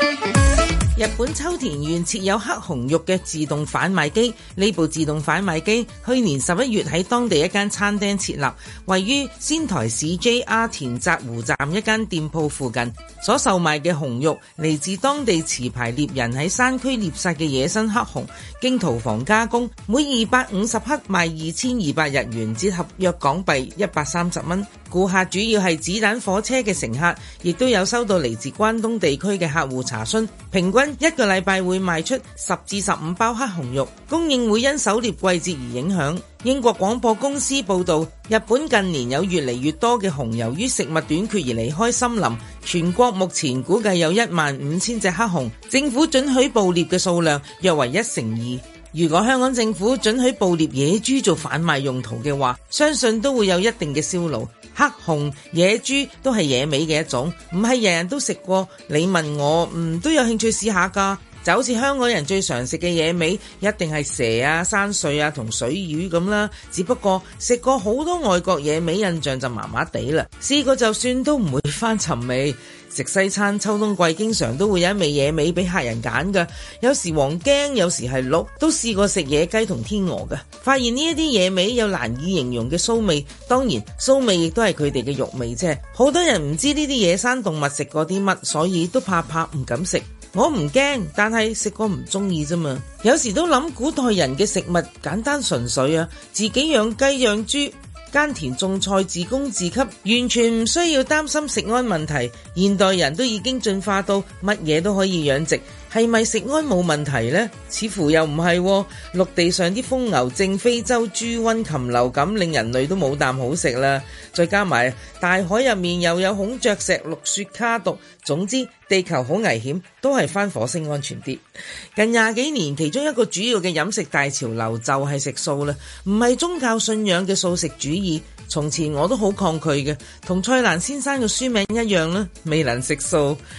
日本秋田縣設有黑熊肉嘅自動販賣機，呢部自動販賣機去年十一月喺當地一間餐廳設立，位於仙台市 JR 田澤湖站一間店鋪附近。所售賣嘅熊肉嚟自當地持牌獵人喺山區獵殺嘅野生黑熊，經屠房加工，每二百五十克賣二千二百日元，折合約港幣一百三十蚊。顧客主要係子彈火車嘅乘客，亦都有收到嚟自關東地區嘅客戶查詢，平均一個禮拜會賣出十至十五包黑熊肉，供應會因狩獵季節而影響。英國廣播公司報導，日本近年有越嚟越多嘅熊由於食物短缺而離開森林，全國目前估計有一萬五千隻黑熊，政府准許捕獵嘅數量約為一成二。如果香港政府准許捕獵野豬做販賣用途嘅話，相信都會有一定嘅銷路。黑熊、野豬都係野味嘅一種，唔係人人都食過。你問我，嗯，都有興趣試下㗎。就好似香港人最常食嘅野味，一定係蛇啊、山水啊同水魚咁啦。只不過食過好多外國野味，印象就麻麻地啦。試過就算都唔會翻尋味。食西餐秋冬季經常都會有一味野味俾客人揀㗎，有時黃麖，有時係鹿，都試過食野雞同天鵝㗎。發現呢一啲野味有難以形容嘅騷味，當然騷味亦都係佢哋嘅肉味啫。好多人唔知呢啲野生動物食過啲乜，所以都怕怕唔敢食。我唔驚，但係食過唔中意啫嘛。有時都諗古代人嘅食物簡單純粹啊，自己養雞養豬。耕田種菜自供自給，完全唔需要擔心食安問題。現代人都已經進化到乜嘢都可以養殖，係咪食安冇問題呢？似乎又唔係喎。陸地上啲瘋牛症、非洲豬瘟、禽流感，令人類都冇啖好食啦。再加埋大海入面又有孔雀石、綠雪卡毒，總之地球好危險，都係翻火星安全啲。近廿幾年，其中一個主要嘅飲食大潮流就係食素啦，唔係宗教信仰嘅素食主義。從前我都好抗拒嘅，同蔡瀾先生嘅書名一樣啦，未能食素。